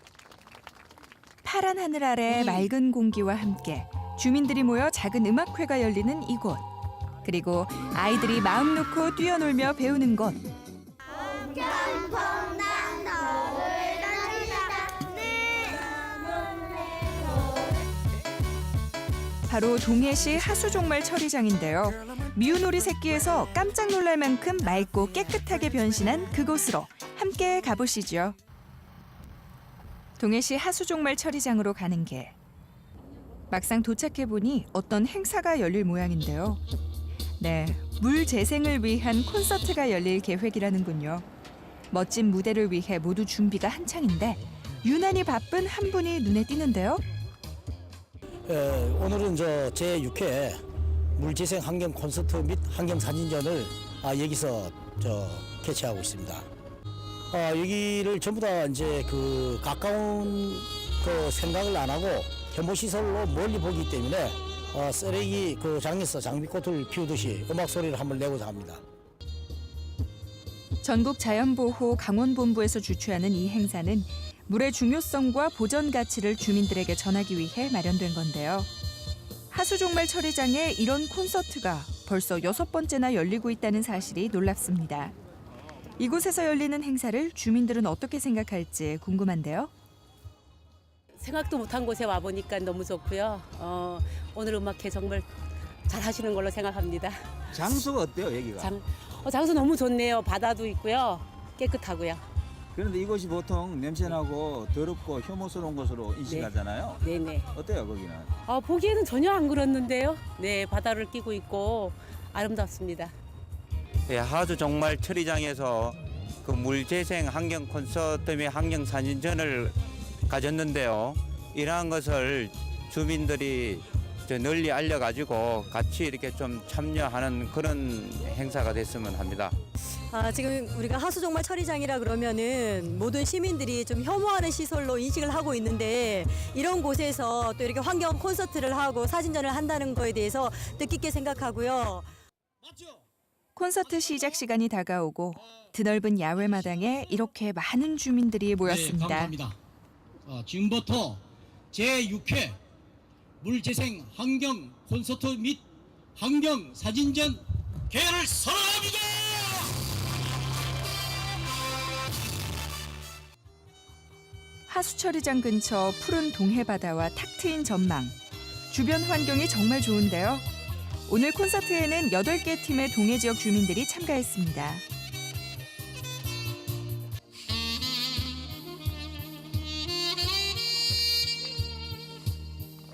파란 하늘 아래 맑은 공기와 함께 주민들이 모여 작은 음악회가 열리는 이곳. 그리고 아이들이 마음 놓고 뛰어놀며 배우는 곳. 바로 동해시 하수종말 처리장인데요. 미운 오리 새끼에서 깜짝 놀랄 만큼 맑고 깨끗하게 변신한 그곳으로 함께 가보시죠. 동해시 하수종말 처리장으로 가는 길. 막상 도착해 보니 어떤 행사가 열릴 모양인데요. 네, 물 재생을 위한 콘서트가 열릴 계획이라는군요. 멋진 무대를 위해 모두 준비가 한창인데 유난히 바쁜 한 분이 눈에 띄는데요. 에, 오늘은 저 제6회 물재생 환경 콘서트 및 환경 사진전을 아, 여기서 저 개최하고 있습니다. 아, 여기를 전부 다 이제 그 가까운 그 생각을 안 하고 혐오 시설로 멀리 보기 때문에 어, 쓰레기 그 장에서 장미꽃을 피우듯이 음악 소리를 한번 내고자 합니다. 전국 자연보호 강원본부에서 주최하는 이 행사는 물의 중요성과 보전 가치를 주민들에게 전하기 위해 마련된 건데요. 하수종말 처리장에 이런 콘서트가 벌써 여섯 번째나 열리고 있다는 사실이 놀랍습니다. 이곳에서 열리는 행사를 주민들은 어떻게 생각할지 궁금한데요. 생각도 못한 곳에 와 보니까 너무 좋고요. 어, 오늘 음악회 정말 잘 하시는 걸로 생각합니다. 장소가 어때요 여기가? 장, 어, 장소 너무 좋네요. 바다도 있고요. 깨끗하고요. 그런데 이곳이 보통 냄새나고 더럽고 혐오스러운 곳으로 인식하잖아요. 네네. 어때요 거기는? 어, 보기에는 전혀 안 그렇는데요. 네, 바다를 끼고 있고 아름답습니다. 예, 하주 정말 처리장에서 그 물재생 환경 콘서트 및 환경 사진전을 가졌는데요. 이러한 것을 주민들이 저 널리 알려가지고 같이 이렇게 좀 참여하는 그런 행사가 됐으면 합니다. 아, 지금 우리가 하수종말 처리장이라 그러면은 모든 시민들이 좀 혐오하는 시설로 인식을 하고 있는데 이런 곳에서 또 이렇게 환경 콘서트를 하고 사진전을 한다는 거에 대해서 뜻깊게 생각하고요. 맞죠? 콘서트 시작 시간이 다가오고 드넓은 야외 마당에 이렇게 많은 주민들이 네, 모였습니다. 감사합니다. 자, 지금부터 제6회 물재생 환경 콘서트 및 환경 사진전 개를 선언합니다. 하수처리장 근처 푸른 동해 바다와 탁 트인 전망. 주변 환경이 정말 좋은데요. 오늘 콘서트에는 8개 팀의 동해 지역 주민들이 참가했습니다.